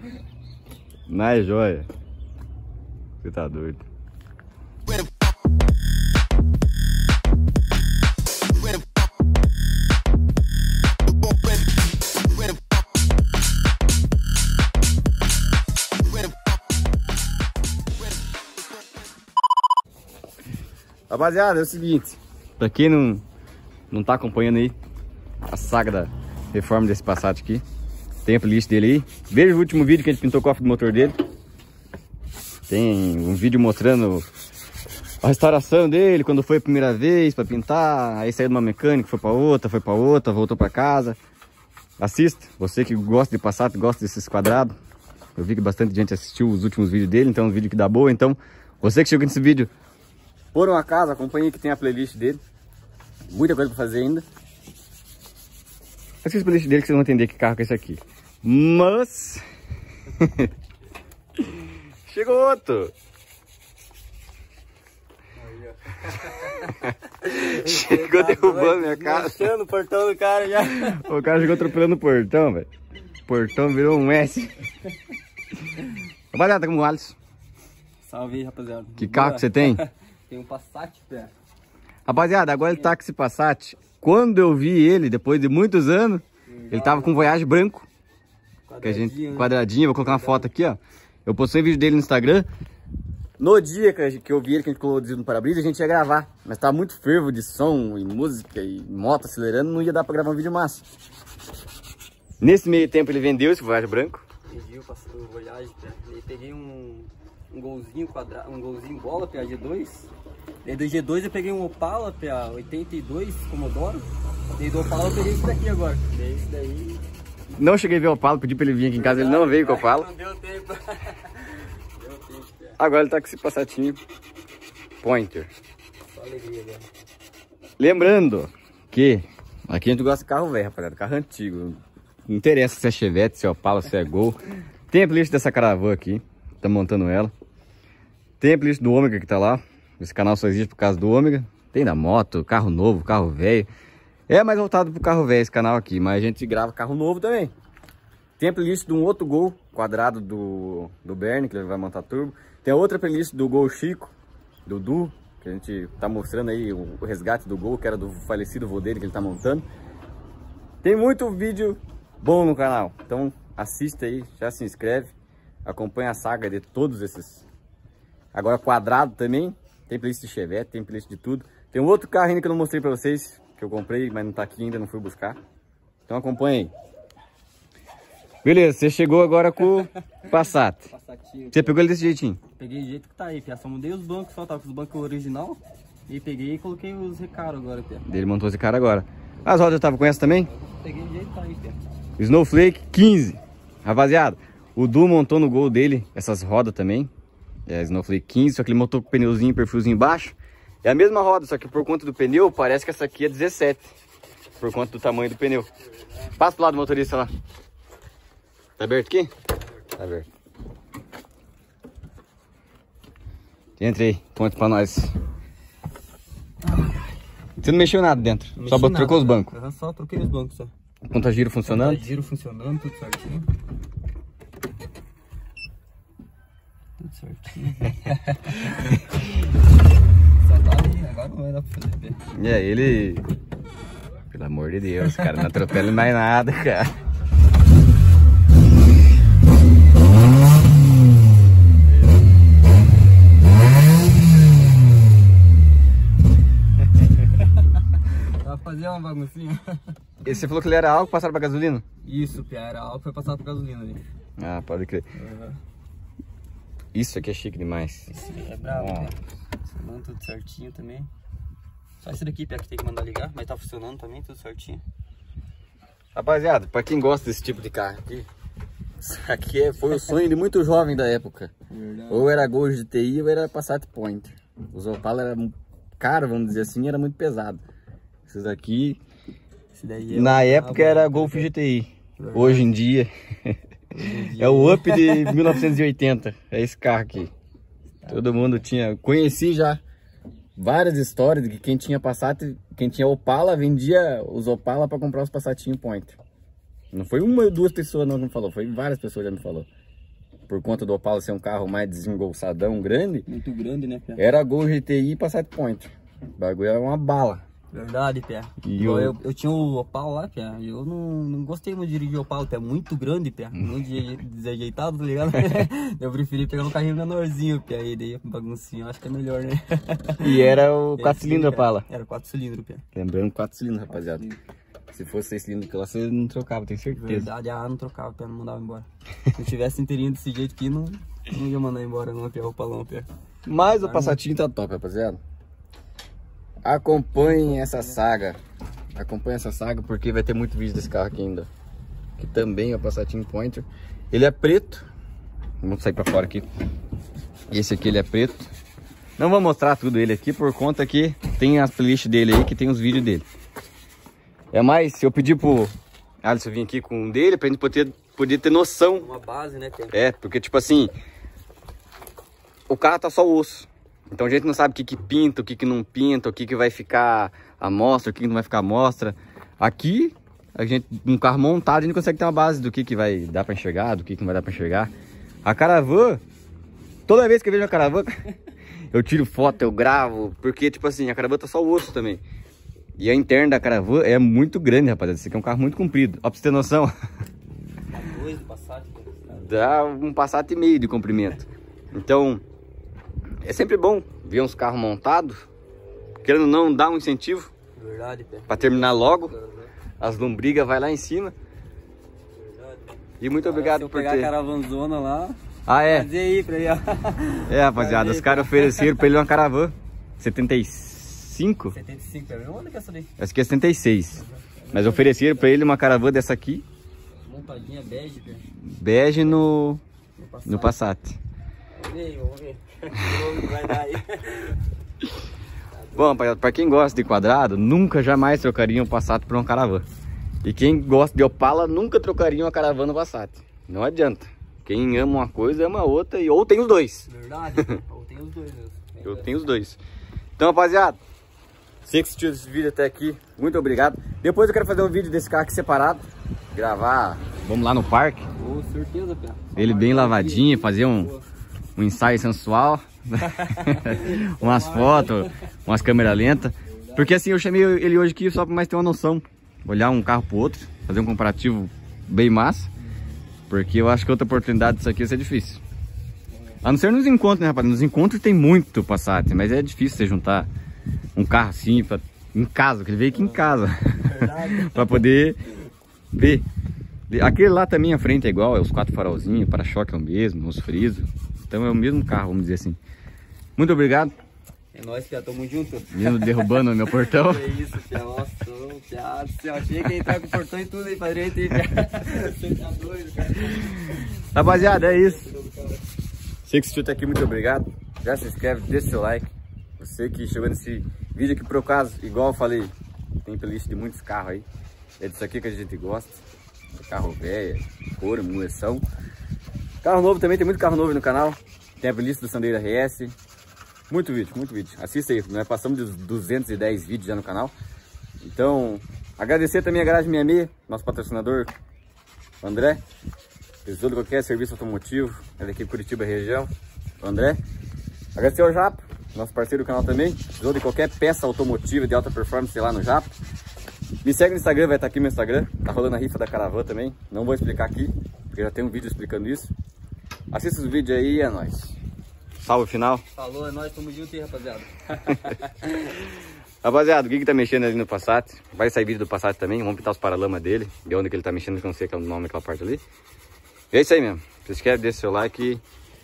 Na joia. Você tá doido. Rapaziada, é o seguinte. Pra quem não, não tá acompanhando aí a saga da reforma desse Passat aqui. Tem a playlist dele aí. Veja o último vídeo que a gente pintou o cofre do motor dele. Tem um vídeo mostrando a restauração dele, quando foi a primeira vez para pintar, aí saiu de uma mecânica, foi para outra, foi para outra, voltou para casa. Assista, você que gosta de Passat, gosta desses quadrados. Eu vi que bastante gente assistiu os últimos vídeos dele, então é um vídeo que dá boa. Então, você que chegou nesse vídeo por uma casa, acompanhe que tem a playlist dele. Muita coisa para fazer ainda. A playlist dele que vocês vão entender que carro que é esse aqui. Mas... Chegou outro. chegou derrubando minha casa. Achando o portão do cara já. O cara chegou atropelando o portão, velho. O portão virou um S. Rapaziada, tá com o Alisson. Salve aí, rapaziada. Que carro que você tem? Tem um Passat, pé. Rapaziada, agora ele tá com esse Passat. Quando eu vi ele, depois de muitos anos, ele tava com um Voyage branco. Que a gente, né? quadradinho, vou colocar uma foto aqui, ó. Eu postei um vídeo dele no Instagram. No dia que, a gente- que eu vi ele, que a gente colocou no para-brisa, a gente ia gravar. Mas tava muito fervo de som e música e moto acelerando, não ia dar pra gravar um vídeo massa. Nesse meio tempo ele vendeu esse Voyage branco. Pedi o Voyage, pé. E peguei um, um golzinho quadrado, um golzinho bola, pé, G2. E do G2 eu peguei um Opala, pé, 82 Commodoro. E do Opala eu peguei esse daqui agora. Esse daí... Não cheguei a ver o Opala, pedi pra ele vir aqui em casa, ele não veio com o Opala. Não deu tempo. deu tempo. Agora ele tá com esse passatinho Pointer. Só alegria, velho. Lembrando que aqui a gente gosta de carro velho, rapaziada, carro antigo. Não interessa se é Chevette, se é Opala, se é Gol. Tem a playlist dessa caravana aqui, tá montando ela. Tem a playlist do Ômega que tá lá. Esse canal só existe por causa do Ômega. Tem da moto, carro novo, carro velho. É mais voltado pro carro velho esse canal aqui, mas a gente grava carro novo também. Tem a playlist de um outro Gol quadrado do, do Bernie, que ele vai montar turbo. Tem a outra playlist do Gol Chico, do Du, que a gente tá mostrando aí o, o resgate do Gol, que era do falecido vô dele que ele tá montando. Tem muito vídeo bom no canal, então assista aí, já se inscreve, acompanha a saga de todos esses. Agora quadrado também, tem playlist de Chevette, tem playlist de tudo. Tem um outro carro ainda que eu não mostrei pra vocês, que eu comprei, mas não tá aqui ainda, não fui buscar. Então acompanha aí. Beleza, você chegou agora com o Passat. Passatinho. Você pegou ele desse jeitinho. Peguei do jeito que tá aí, Pia. Só mudei os bancos só, tava com os bancos original. E peguei e coloquei os recaros agora, Pia. Ele montou esse cara agora. As rodas eu tava com essa também? Peguei do jeito que tá aí, Pia. Snowflake 15. Rapaziada, o Du montou no gol dele essas rodas também. É Snowflake 15, só que ele montou com o pneuzinho, perfilzinho embaixo. É a mesma roda, só que por conta do pneu, parece que essa aqui é 17. Por conta do tamanho do pneu. Passa pro lado do motorista lá. Tá aberto aqui? Tá aberto. Entra aí, conta pra nós. Você não mexeu nada dentro, só botou, trocou os bancos. Aham, só troquei os bancos só. Conta giro funcionando. Giro funcionando, tudo certinho. Tudo certinho. só tá ali, agora não vai dar pra fazer, Pia. E aí, ele. Pelo amor de Deus, cara, não atropela mais nada, cara. Dá pra fazer uma baguncinha? E você falou que ele era álcool passado pra gasolina? Isso, Pia, era álcool foi passado por gasolina ali. Ah, pode crer. Aham. Isso aqui é chique demais. Esse é brabo, né? Funcionando tudo certinho também. Só esse daqui, Pia, que tem que mandar ligar, mas tá funcionando também, tudo certinho. Rapaziada, pra quem gosta desse tipo de carro aqui, isso aqui é- foi o sonho de muito jovem da época. Verdade. Ou era Gol GTI ou era Passat Pointer. Os Opala era mu- caro, vamos dizer assim, era muito pesado. Esses aqui, Esse daí é na época era bom, Golf né? GTI. Verdade. Hoje em dia é o Up de 1980. É esse carro aqui. Todo mundo tinha. Conheci já várias histórias de que quem tinha Passat, quem tinha Opala, vendia os Opala para comprar os Passatinho Pointer. Não foi uma ou duas pessoas não que me falou, foi várias pessoas que já me falou. Por conta do Opala ser um carro mais desengolçadão, grande, Muito grande, né, era Gol GTI e Passat Point. O bagulho era uma bala. Verdade. E Igual o- eu, eu tinha o Opala lá, e Eu não, não gostei muito de dirigir o Opala, Pia. Muito grande, Pia. Muito de- desajeitado, tá ligado? eu preferi pegar um carrinho menorzinho, Pia. E daí baguncinho, eu acho que é melhor, né? E era o Esse 4 cilindros Pia. Opala. Era 4 cilindros, Pia. Lembrando 4 cilindros, rapaziada. Se fosse 6 cilindros que lá, você não trocava, tenho certeza. Verdade, a A não trocava, Pia. Não mandava embora. Se eu tivesse inteirinho desse jeito aqui, não, não ia mandar embora, não, Pia. O Opalão, Pia. Mas o Passatinho tá top, rapaziada. Acompanhem essa saga. Acompanhem essa saga porque vai ter muito vídeo desse carro aqui ainda. Que também é o Passatinho Pointer. Ele é preto. Vamos sair pra fora aqui. Esse aqui ele é preto. Não vou mostrar tudo ele aqui por conta que tem as playlists dele aí que tem os vídeos dele. É mais, se eu pedir pro Alisson vir aqui com um dele pra gente poder, poder ter noção Uma base, né, Pia? é, porque tipo assim, o carro tá só o osso. Então a gente não sabe o que que pinta, o que que não pinta, o que que vai ficar à mostra, o que que não vai ficar à mostra. Aqui, a gente, um carro montado, a gente consegue ter uma base do que que vai dar pra enxergar, do que que não vai dar pra enxergar. A Caravan, toda vez que eu vejo a Caravan, eu tiro foto, eu gravo, porque tipo assim, a Caravan tá só o osso também. E a interna da Caravan é muito grande, rapaziada. Esse aqui é um carro muito comprido. Ó, pra você ter noção. Dá um Passat e meio de comprimento. Então, é sempre bom ver uns carros montados, querendo não dar um incentivo para terminar logo. As lombrigas vai lá em cima. E muito obrigado eu por pegar ter. a caravanzona lá, Ah, é. fazer aí pra ele, ó. É, rapaziada, os caras ofereceram pra ele uma Caravan 75. 75, Pia. Onde que é essa daí? Acho que é 76. Mas ofereceram pra ele uma Caravan dessa aqui, Montadinha bege, Pia. bege no, No Passat. no Passat. Vamos ver. Vai dar aí. Bom, rapaziada, pra quem gosta de quadrado, nunca jamais trocaria um Passat por uma Caravan. E quem gosta de Opala, nunca trocaria uma Caravan no Passat. Não adianta. Quem ama uma coisa, ama outra, e ou tem os dois. Verdade? Ou tem os dois mesmo. Eu tenho os dois. Então, rapaziada, você que assistiu esse vídeo até aqui, muito obrigado. Depois eu quero fazer um vídeo desse carro aqui separado. Gravar, vamos lá no parque. Com certeza, Pia. Ele bem lavadinho, fazer um, um ensaio sensual. umas fotos, umas câmeras lentas. Porque assim, eu chamei ele hoje aqui só pra mais ter uma noção. Olhar um carro pro outro, fazer um comparativo bem massa. Porque eu acho que outra oportunidade disso aqui vai ser difícil. A não ser nos encontros, né, rapaz? Nos encontros tem muito Passat, mas é difícil você juntar um carro assim pra, em casa, que ele veio aqui em casa. Pra poder ver. Aquele lá também à frente é igual, é os quatro farolzinhos, para-choque é o mesmo, os frisos. Então é o mesmo carro, vamos dizer assim. Muito obrigado. É nóis, Pia. Tamo junto. Vindo derrubando o meu portão. Que isso, Pia. Nossa, Pia do céu. Achei que ia entrar com o portão e tudo aí pra direita aí, Pia. Você tá doido, cara. Rapaziada, é isso. Você que assistiu até aqui, muito obrigado. Já se inscreve, deixa seu like. Você que chegou nesse vídeo aqui, por acaso, igual eu falei, tem playlist de muitos carros aí. É disso aqui que a gente gosta. Carro velho, couro, munição. Carro novo também, tem muito carro novo no canal. Tem a playlist do Sandeira RS. Muito vídeo, muito vídeo. Assista aí, nós passamos dos 210 vídeos já no canal. Então, agradecer também a Garagem 66, nosso patrocinador, o André. Precisou de qualquer serviço automotivo, é daqui de Curitiba região, o André. Agradecer ao Japa, nosso parceiro do canal também. Precisou de qualquer peça automotiva de alta performance lá no Japa. Me segue no Instagram, vai estar aqui meu Instagram. Tá rolando a rifa da Caravan também. Não vou explicar aqui, porque já tem um vídeo explicando isso. Assista os vídeos aí e é nóis. Salve final. Falou, é nóis. Tamo junto aí, rapaziada. Rapaziada, o Gui que tá mexendo ali no Passat. Vai sair vídeo do Passat também. Vamos pintar os paralamas dele. De onde que ele tá mexendo, que eu não sei qual é o nome daquela parte ali. E é isso aí mesmo. Se inscreve, deixa seu like